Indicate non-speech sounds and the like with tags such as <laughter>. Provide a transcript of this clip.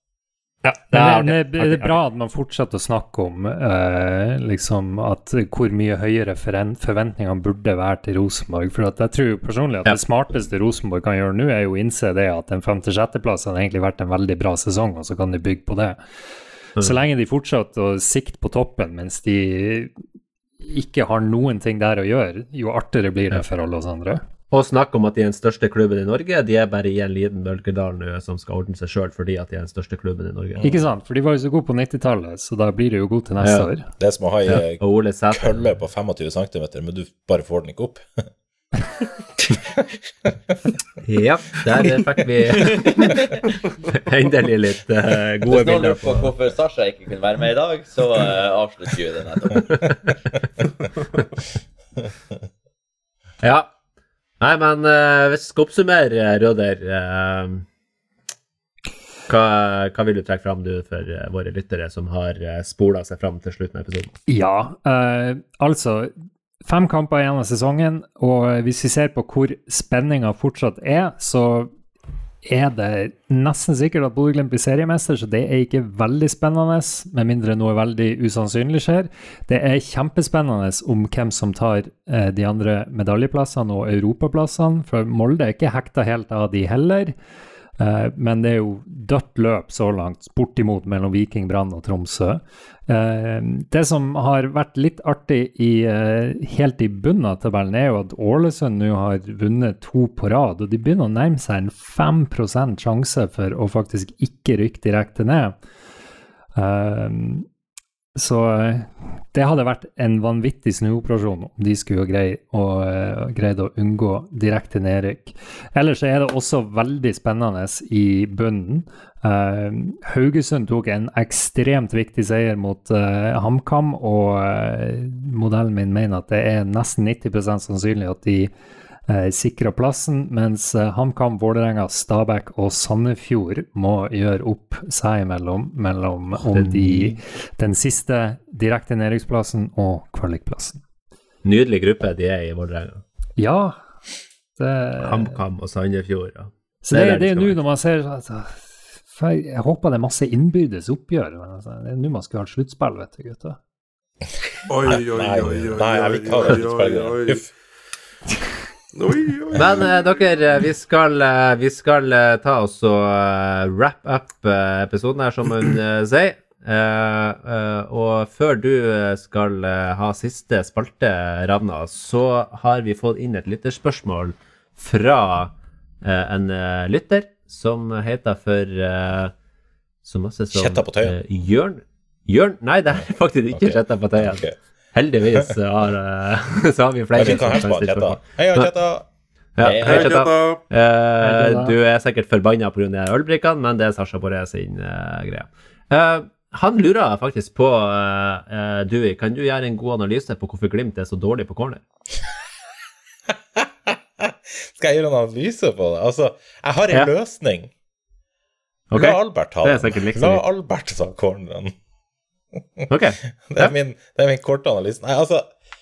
Ja, det er, det, det, det er bra at man fortsetter å snakke om eh, liksom at hvor mye høyere forventningene burde være til Rosenborg. For jeg tror personlig at Ja. det smarteste Rosenborg kan gjøre nå, er jo å innse det at en femte-sjetteplass hadde egentlig vært en veldig bra sesong, og så kan de bygge på det. Så lenge de fortsetter å sikte på toppen mens de ikke har noen ting der å gjøre, jo artigere blir det for alle oss andre. Og snakk om at de er den største klubben i Norge. De er bare i en liten bølgedal nå som skal ordne seg sjøl fordi at de er den største klubben i Norge. Ikke sant? For de var jo så gode på 90-tallet, så da blir de jo gode til neste Ja. år. Det er som å ha ei Ja, kølle på 25 cm, men du bare får den ikke opp. <laughs> Ja, der fikk vi <laughs> endelig litt uh, gode Hvis noen bilder lurer på på hvorfor Sasha ikke kunne være med i dag, så uh, avslutter vi det nettopp. <laughs> Ja. Nei, men uh, hvis vi skal oppsummere, eh, Røder uh, hva, hva vil du trekke fram du for uh, våre lyttere som har uh, spola seg fram til slutten av episoden? Ja, eh, altså Fem kamper igjen av sesongen, og hvis vi ser på hvor spenninga fortsatt er, så er det nesten sikkert at Bodø-Glimt blir seriemester, så det er ikke veldig spennende, med mindre noe veldig usannsynlig skjer. Det er kjempespennende om hvem som tar eh, de andre medaljeplassene og europaplassene, for Molde er ikke hekta helt av de heller. Eh, men det er jo dødt løp så langt, bortimot mellom Viking, Brann og Tromsø. Eh, det som har vært litt artig i, eh, helt i bunnen av tabellen, er jo at Ålesund nå har vunnet to på rad, og de begynner å nærme seg en 5% sjanse for å faktisk ikke rykke direkte ned. Eh, så eh, det hadde vært en vanvittig snuoperasjon om de skulle greie å, uh, greide å unngå direkte nedrykk. Ellers er det også veldig spennende i bunnen. Uh, Haugesund tok en ekstremt viktig seier mot uh, HamKam, og eh, modellen min mener at det er nesten 90 sannsynlig at de eh, sikrer plassen, mens eh, HamKam, Vålerenga, Stabæk og Sandefjord må gjøre opp seg imellom mellom om de, den siste direkte nedrykksplassen og kvalikplassen. Nydelig gruppe de er i Vålerenga. Ja, det HamKam og Sandefjord. Ja. Så det, Det er jo nå når man ser altså, jeg, jeg håper det er masse innbyrdes oppgjør. Men altså, det er nå man skulle ha et sluttspill, vet du, gutter. Oi, oi, oi, oi, oi, oi, oi, ha det utspillet. oi, oi. Oi, oi. Men eh, dere, eh, vi skal, eh, vi skal eh, ta oss og eh, wrap up eh, episoden her, som hun eh, sier. Eh, eh, og før du eh, skal eh, ha siste spalte, Ravna, så har vi fått inn et lytterspørsmål fra eh, en eh, lytter som heter for eh, så masse som Kjetta på tøyen. eh, Jørn Jørn? Nei, det er <laughs> faktisk ikke Ok. Kjetta på tøyen. Ok. Heldigvis har, eh, <laughs> så har vi flere. som kan stille Kjetta. Hei, Kjetta. Ja, Hei, hei, Hei, Kjetta. Kjetta. Eh, du er sikkert forbanna pga. ølbrikkene, men det er Sasha Boré sin eh, greie. Eh, han lurer faktisk på uh, uh, Dewey, kan du gjøre en god analyse på hvorfor Glimt er så dårlig på corner? <laughs> Skal jeg gjøre en analyse på det? Altså, jeg har en Ja. løsning. Okay. La Albert ta er den. liksom La. Albert ta corneren. Ok. <laughs> Det er min, det er min korte analyse. Nei, altså,